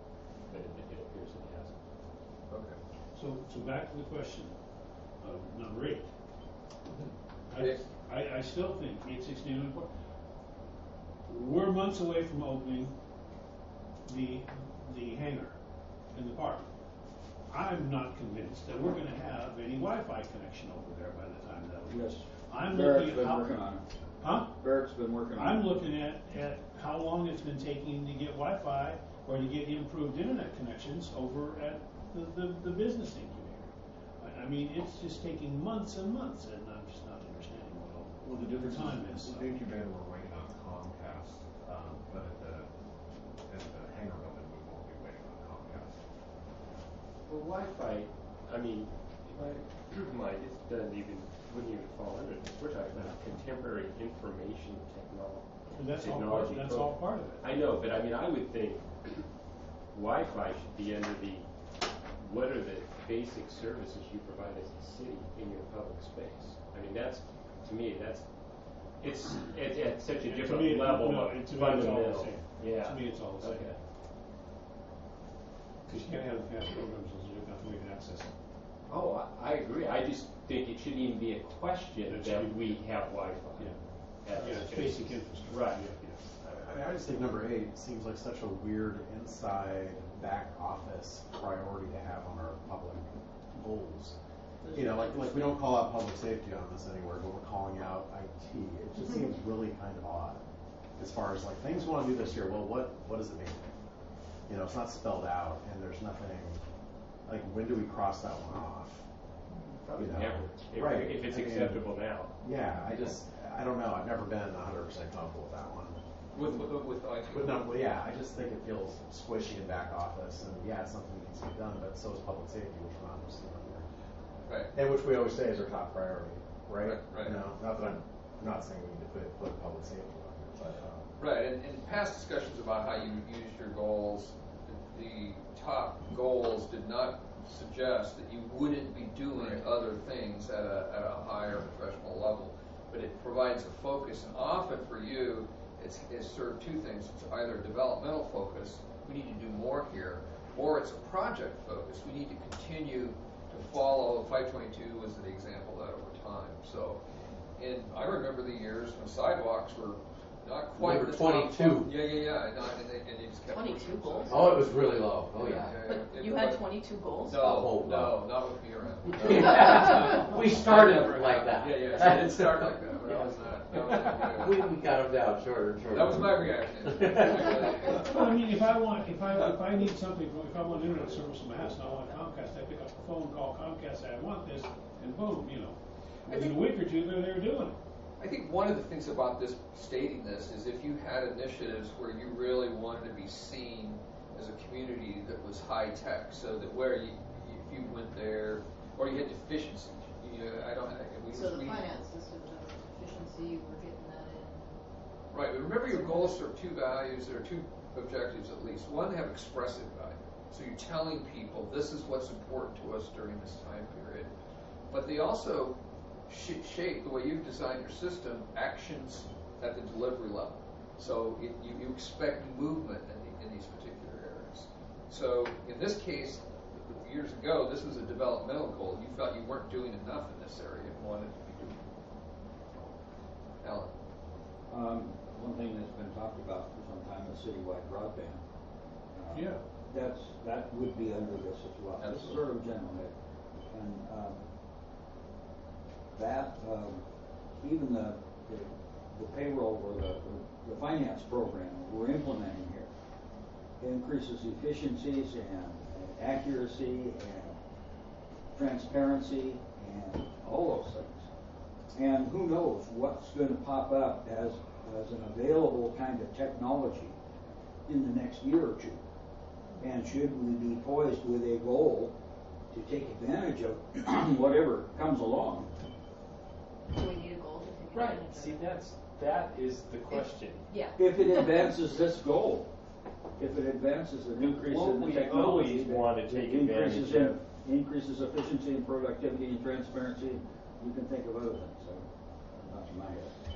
So, so back to the question of number eight. I, Yes. I, I still think eight sixteen and four. We're months away from opening the, the hangar in the park. I'm not convinced that we're gonna have any Wi-Fi connection over there by the time that. opens. Yes. I'm Barrett's looking at been how. working on it. Huh? Barrett's been working on it. I'm looking at, at how long it's been taking to get Wi-Fi or to get improved internet connections over at the, the, the business incubator. I, I mean, it's just taking months and months, and I'm just not understanding what all. Well, the difference Time is, is- the incubator, we're waiting on Comcast, um, but at the, at the hangar building, we won't be waiting on Comcast. Well, Wi-Fi, I mean, my, my, it doesn't even, wouldn't even fall under this. We're talking about contemporary information technology. But that's all part, that's all part of it. I know, but I mean, I would think Wi-Fi should be under the, what are the basic services you provide as a city in your public space? I mean, that's, to me, that's, it's, it's at such To a me, different it- level no, of it- to me, it's all the fundamental. same. Yeah. To me, it's all the same. Okay. Because you can't have fast programs unless you have way to access them. Oh, I, I agree. I just think it shouldn't even be a question That should that be- we have Wi-Fi. Yeah. That's- Yeah, it's basic infrastructure. Right. Yeah, yeah. I- I mean, I just think number eight seems like such a weird inside back office priority to have on our public goals. You know, like, like we don't call out public safety on this anywhere, but we're calling out IT. It just seems really kind of odd as far as like things we want to do this year. Well, what, what does it mean? You know, it's not spelled out and there's nothing, like, when do we cross that one off? Probably You know, never. If- right, If it's I mean- acceptable now. Yeah, I just, I don't know. I've never been hundred percent comfortable with that one. With, with, with like. But no, well, yeah, I just think it feels squishy in back office, and yeah, it's something that needs to be done, but so is public safety, which we're not listing on here. Right. And which we always say is our top priority, right? Right, right. You know, not that I'm, I'm not saying we need to put, put public safety on here, but, um, Right, and, and past discussions about how you use your goals, the top goals did not suggest that you wouldn't be doing other things at a, at a higher professional level. But it provides a focus, and often for you, it's, it's sort of two things. It's either developmental focus, we need to do more here, or it's a project focus, we need to continue to follow, five twenty-two was the example of that over time, so. And I remember the years when sidewalks were not quite. Number the top 22. Yeah, yeah, yeah, and, I- and they, and they just kept. 22 pushing. goals? Oh, it was really low. Oh, yeah. But you had twenty-two goals? No, Oh, wow. no, not with me around. we started like that. Yeah, yeah, I didn't start like that, but I was not, that wasn't We, good. we got them down shorter and shorter. That was my reaction. Well, I mean, if I want, if I, if I need something, if I want internet service in my house and I want Comcast, I pick up the phone, call Comcast, say, I want this, and boom, you know. Within a week or two, they're, they're doing it. I think one of the things about this, stating this, is if you had initiatives where you really wanted to be seen as a community that was high-tech, so that where you, if you went there, or you had deficiencies, you know, I don't, we just So the read- finance district of efficiency, we're getting that in. Right, but remember your goals serve two values, there are two objectives at least. One, have expressive value. So you're telling people this is what's important to us during this time period. But they also should shape the way you've designed your system, actions at the delivery level. So it, you, you expect movement in, the, in these particular areas. So in this case, years ago, this was a developmental goal. You felt you weren't doing enough in this area and wanted to be doing. more. Alan. Um, one thing that's been talked about for some time is citywide broadband. Uh, Yeah. That's, that would be under this as well. This is sort of general, and, um, that, um, even the, the- the payroll or the, the finance program we're implementing here increases efficiencies and and accuracy and transparency and all those things. And who knows what's going to pop up as, as an available kind of technology in the next year or two. And should we be poised with a goal to take advantage of whatever comes along? Do we need a goal to take Right, advantage of? it? see, that's, that is the question. Yeah. If it advances this goal, if it advances an increase Well, in the we technology. always that- wanna that take increases advantage in- Increases efficiency and productivity and transparency, you can think of other things, so, not in my head.